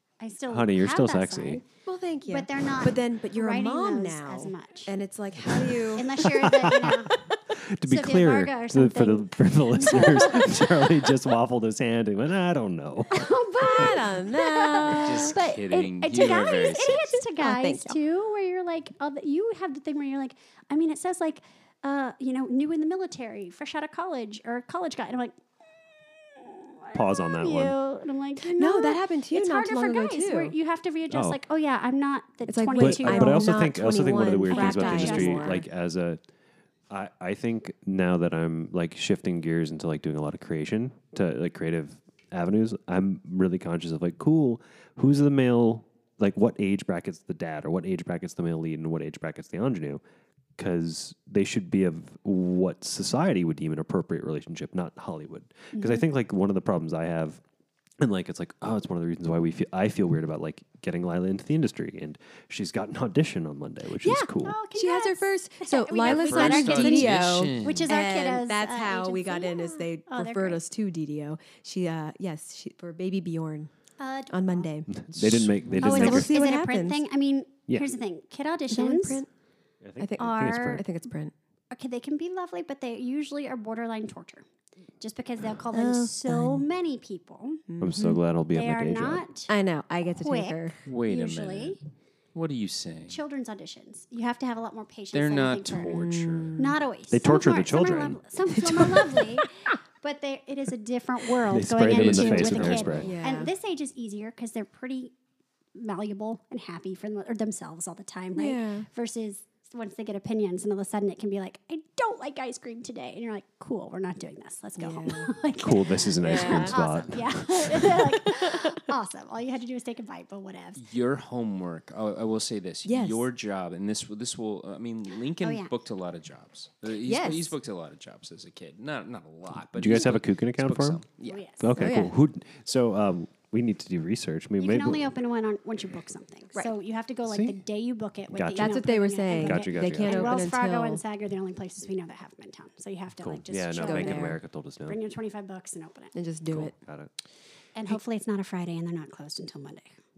I still Honey, you're have still that sexy. side, Well, thank you. but they're not. But then, but you're a writing mom those now, as much. and it's like, how do you? unless you're the you know, to be Sofia clear Varga or to the- for the for the listeners, Charlie just waffled his hand and went, "I don't know." I don't know. just But it, kidding. it, You to are guys, very it hits to Oh, thank guys you. too, where you're like, all the, you have the thing where you're like, I mean, it says like, uh, you know, new in the military, fresh out of college, or college guy, and I'm like, mm, Pause on that you, one. and I'm like, you No, know, that happened to you It's not harder too long for ago guys where too. you have to readjust, Oh. like, oh yeah, I'm not the It's like, wait, 22 I'm year but, but I old. also not think I also think one of the 21 weird things about the frat guy industry, anymore. like as a, I I think now that I'm like shifting gears into like doing a lot of creation to like creative avenues, I'm really conscious of like, cool, who's the male? Like what age brackets the dad, or what age brackets the male lead, and what age brackets the ingenue? because they should be of what society would deem an appropriate relationship, not Hollywood. Because Mm-hmm. I think like one of the problems I have, and like it's like oh, it's one of the reasons why we feel I feel weird about like getting Lila into the industry, and she's got an audition on Monday, which is cool. Oh, She has her congrats. first. So We got- we Lila's got on our First DDO. audition. Which is our And kiddo's. that's uh, how we agency. got in, is Yeah. they Oh, they're referred great. us to DDO. She, uh, yes, she, for baby Bjorn Uh, d- on Monday. They didn't make. They oh, didn't is, we'll it, make. we'll a- us- see is what it a happens. print thing? I mean, Yeah. here's the thing: kid Is that in auditions. print? I think, think- I think it's are- print. I think it's print. okay, they can be lovely, but they usually are borderline torture, just because they'll call in Oh, so many people. I'm so glad I'll be at They my are day job. not I know. I get to quick. take her. Wait a usually minute. What are you saying? children's auditions. You have to have a lot more patience. They're than I not think for- torture. Not always. They Some torture the aren't. Some are children. lovely- Some, some are lovely, but they, it is a different world They going spray them in into the face with with a kid. hairspray. Yeah. And this age is easier because they're pretty malleable and happy for them, or themselves all the time, right? Yeah. Versus once they get opinions, and all of a sudden it can be like, "I don't like ice cream today," and you're like, "Cool, we're not doing this. Let's go home." like, Cool. This is an ice cream Yeah. spot. Awesome. Yeah. They're like, awesome. All you had to do was take a bite, but whatevs. Your homework. I, I will say this. Yes. Your job, and this will- this will. I mean, Lincoln yeah. booked a lot of jobs. Uh, he's, Yes. he's booked a lot of jobs as a kid. Not not a lot, but Do you he's guys have a booked- Kukin he's account booked for some. him? Yeah. Oh, Yes. Okay, yeah. cool. Who? So um, we need to do research. I mean, You maybe can only open one on once you book something. So you have to go like See? the day you book it. With Gotcha. the That's email what they were putting it and saying. book Gotcha, it. gotcha, They can't gotcha. And open Wells Fargo until and SAG are the only places we know that haven't been town. So you have to like just yeah, no, show Bank of them. America told us no. Bring your twenty five books and open it. and just do it. Got it. And hopefully it's not a Friday and they're not closed until Monday.